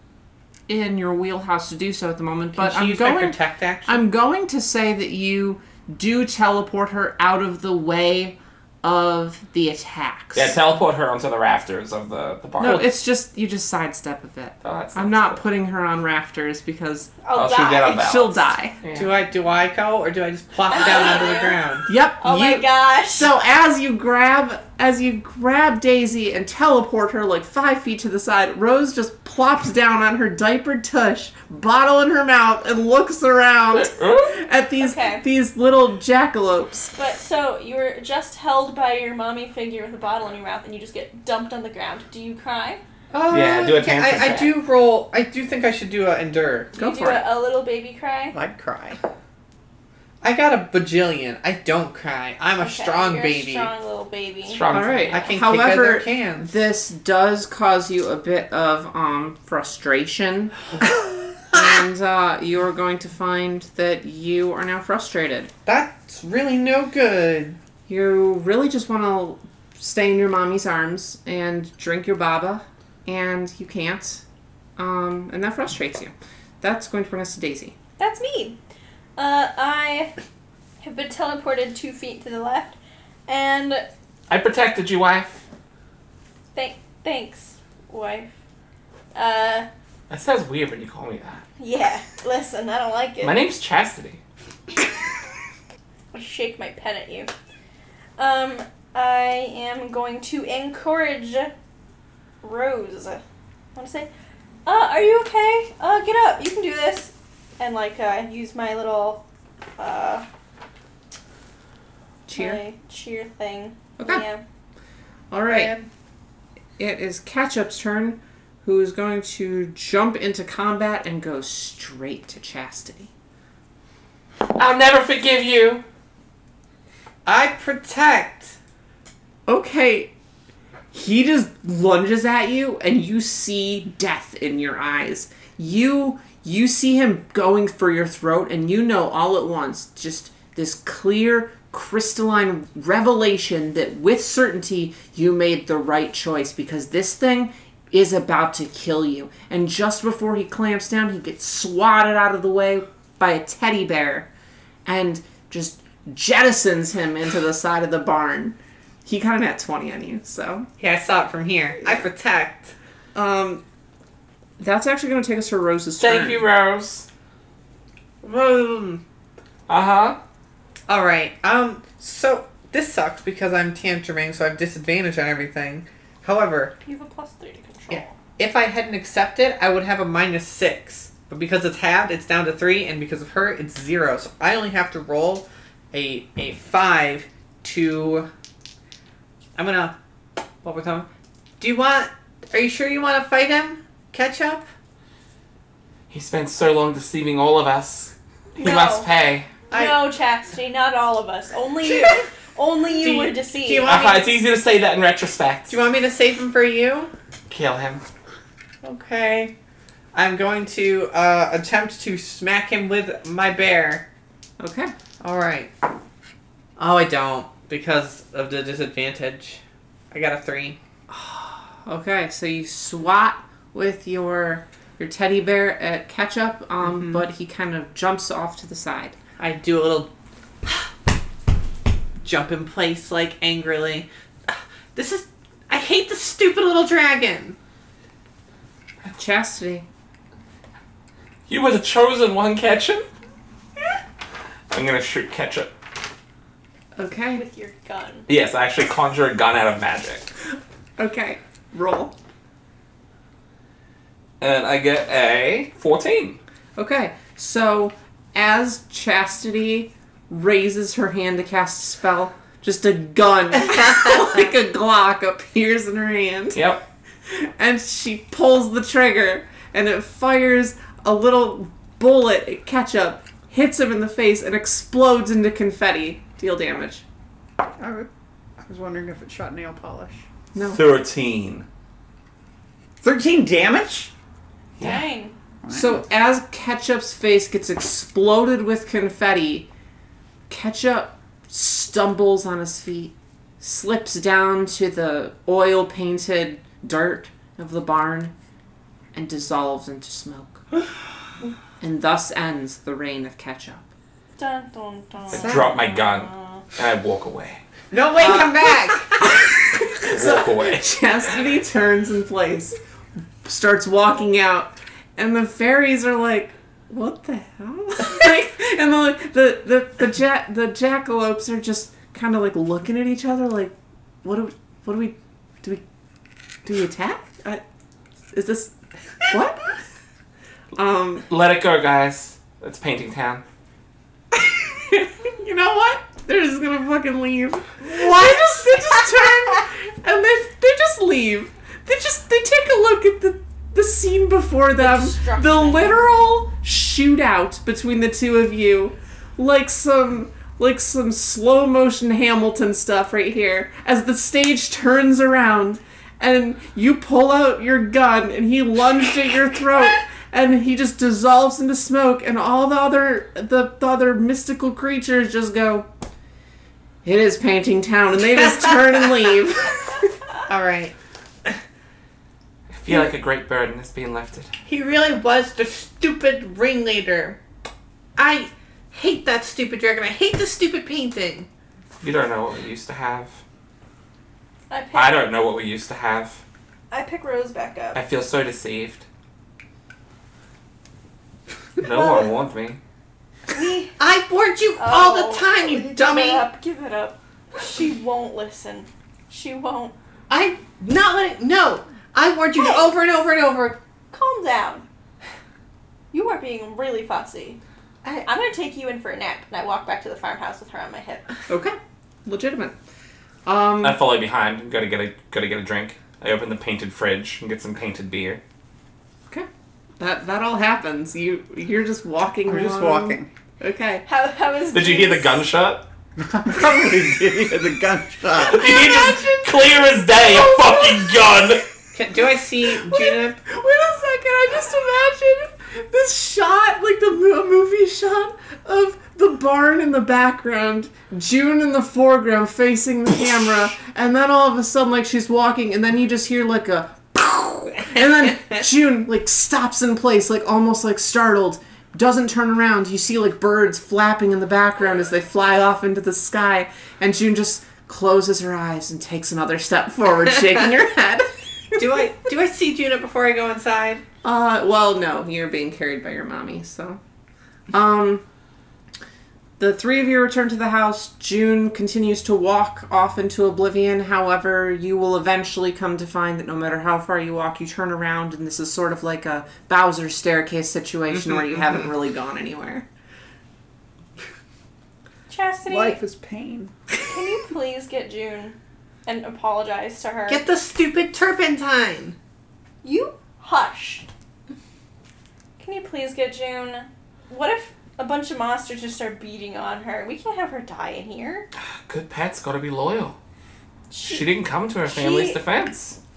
in your wheelhouse to do so at the moment, Can but she I'm use my going protect action? I'm going to say that you do teleport her out of the way of the attacks. Yeah, teleport her onto the rafters of the, the bar. no, it's just you just sidestep a bit. Oh, that's I'm not putting her on rafters because I'll Oh, she'll die. get on that. she'll die. do I do I go or do I just plop down onto the ground? Yep. Oh my you- gosh. So as you grab as you grab Daisy and teleport her like five feet to the side, Rose just plops down on her diapered tush, bottle in her mouth, and looks around at these Okay. these little jackalopes. but so you were just held by your mommy figure with a bottle in your mouth, and you just get dumped on the ground. Do you cry? Uh, Yeah, do a okay, panther I, I check. do roll. I do think I should do a endure. Do Go you do for it. A, a little baby cry. I'd cry. I got a bajillion. I don't cry. I'm a Okay, strong you're baby. A strong little baby. Strong. All right. I can kick However, other cans. this does cause you a bit of um, frustration, and uh, you are going to find that you are now frustrated. That's really no good. You really just want to stay in your mommy's arms and drink your baba, and you can't, um, and that frustrates you. That's going to bring us to Daisy. That's me. Uh, I have been teleported two feet to the left, and I protected you, wife. thank thanks, wife. Uh, That sounds weird when you call me that. yeah. Listen, I don't like it. My name's Chastity. I'll shake my pen at you. Um, I am going to encourage Rose. I want to say, uh, are you okay? Uh, get up. You can do this. And like, uh, use my little, uh, Cheer. my cheer thing. Okay. Yeah. Um, All right. It is Catchup's turn, who is going to jump into combat and go straight to Chastity. I'll never forgive you. I protect. okay he just lunges at you and you see death in your eyes you you see him going for your throat and you know all at once just this clear crystalline revelation that with certainty you made the right choice because this thing is about to kill you and just before he clamps down he gets swatted out of the way by a teddy bear and just jettisons him into the side of the barn he got an at 20 on you so Yeah, I saw it from here. I protect. um that's actually going to take us to rose's turn Thank you, Rose. Boom. Uh huh. All right. Um. So this sucks because I'm tantruming, so I have disadvantage on everything. However, You have a plus three to control. Yeah. if I hadn't accepted, I would have a minus six. But because it's halved, it's down to three, and because of her, it's zero. So I only have to roll a a five to. I'm gonna. What we're talking? Do you want? Are you sure you want to fight him? Catch up? He spent so long deceiving all of us. He No. must pay. I- No, Chastity, not all of us. Only you. Only Do you you- were deceived. do you want- I mean- Uh-huh, it's easy to say that in retrospect. Do you want me to save him for you? Kill him. Okay. I'm going to uh, attempt to smack him with my bear. Okay. All right. Oh, I don't because of the disadvantage. I got a three. Okay, so you swat with your your teddy bear at catch up, um, Mm-hmm. but he kind of jumps off to the side. I do a little jump in place, like angrily. This is. I hate this stupid little dragon. Chastity. You were the chosen one, Ketchup. I'm gonna shoot Ketchup. Okay. with your gun. Yes, I actually conjure a gun out of magic. Okay. Roll. And I get a 14. Okay. So as Chastity raises her hand to cast a spell, just a gun like a Glock appears in her hand. Yep. and she pulls the trigger and it fires a little bullet at ketchup hits him in the face and explodes into confetti deal damage I would- I was wondering if it shot nail polish. 13. 13 damage? Dang. so as ketchup's face gets exploded with confetti ketchup stumbles on his feet slips down to the oil painted dirt of the barn and dissolves into smoke and thus ends the reign of ketchup Dun dun dun. Drop my gun. And I walk away. No way, come back. Walk away. Chastity turns in place, starts walking out, and the fairies are like, "What the hell?" like, and the like, the the the, ja- the jackalopes are just kind of like looking at each other, like, "What do we, what do we do we do we attack? I, is this what?" Um, Let it go, guys. It's painting town. you know what? They're just gonna fucking leave. Why just they just turn and they they just leave. They just they take a look at the the scene before them. The, destruction. literal shootout between the two of you. Like some like some slow motion Hamilton stuff right here as the stage turns around and you pull out your gun and he lunged at your throat and he just dissolves into smoke and all the other the, the other mystical creatures just go it is painting town and they just turn and leave All right. I feel like a great bird and it's being lifted. He really was the stupid ringleader. I hate that stupid dragon. I hate this stupid painting. You don't know what we used to have. I pick, I don't know what we used to have. I pick Rose back I up. feel so deceived. No one warned me. We, I warned you Oh. all the time, you Give dummy. it up. Give it up. She won't listen. She won't. I not letting. No, I warned you Hey. over and over and over. Calm down. You are being really fussy. I- I'm gonna take you in for a nap, and I walk back to the farmhouse with her on my hip. okay legitimate um I follow behind. Gotta get a gotta get a drink. I open the painted fridge and get some painted beer. okay that that all happens you you're just walking We're just along. walking. okay How how is? Did you hear the Jinx? gunshot? Probably did hear the gunshot. You hear just clear as day Oh a fucking gun. Can, do I see Junip? Wait a second, I just imagine this shot, like the mo- a movie shot of the barn in the background, June in the foreground facing the camera, and then all of a sudden, like she's walking, and then you just hear like a pow, and then June like stops in place, like almost like startled, doesn't turn around. You see like birds flapping in the background as they fly off into the sky, and June just closes her eyes and takes another step forward, shaking her head. Do I do I see Junip before I go inside? Uh, well, no, you're being carried by your mommy, so. Um, the three of you return to the house. June continues to walk off into oblivion. However, you will eventually come to find that no matter how far you walk, you turn around, and this is sort of like a Bowser staircase situation where Mm-hmm, you haven't really gone anywhere. Chastity? Life is pain. Can you please get June and apologize to her? Get the stupid turpentine. you hush. Can you please get June? What if a bunch of monsters just start beating on her? We can't have her die in here. Good pet's gotta be loyal. She She, didn't come to her family's She- defense.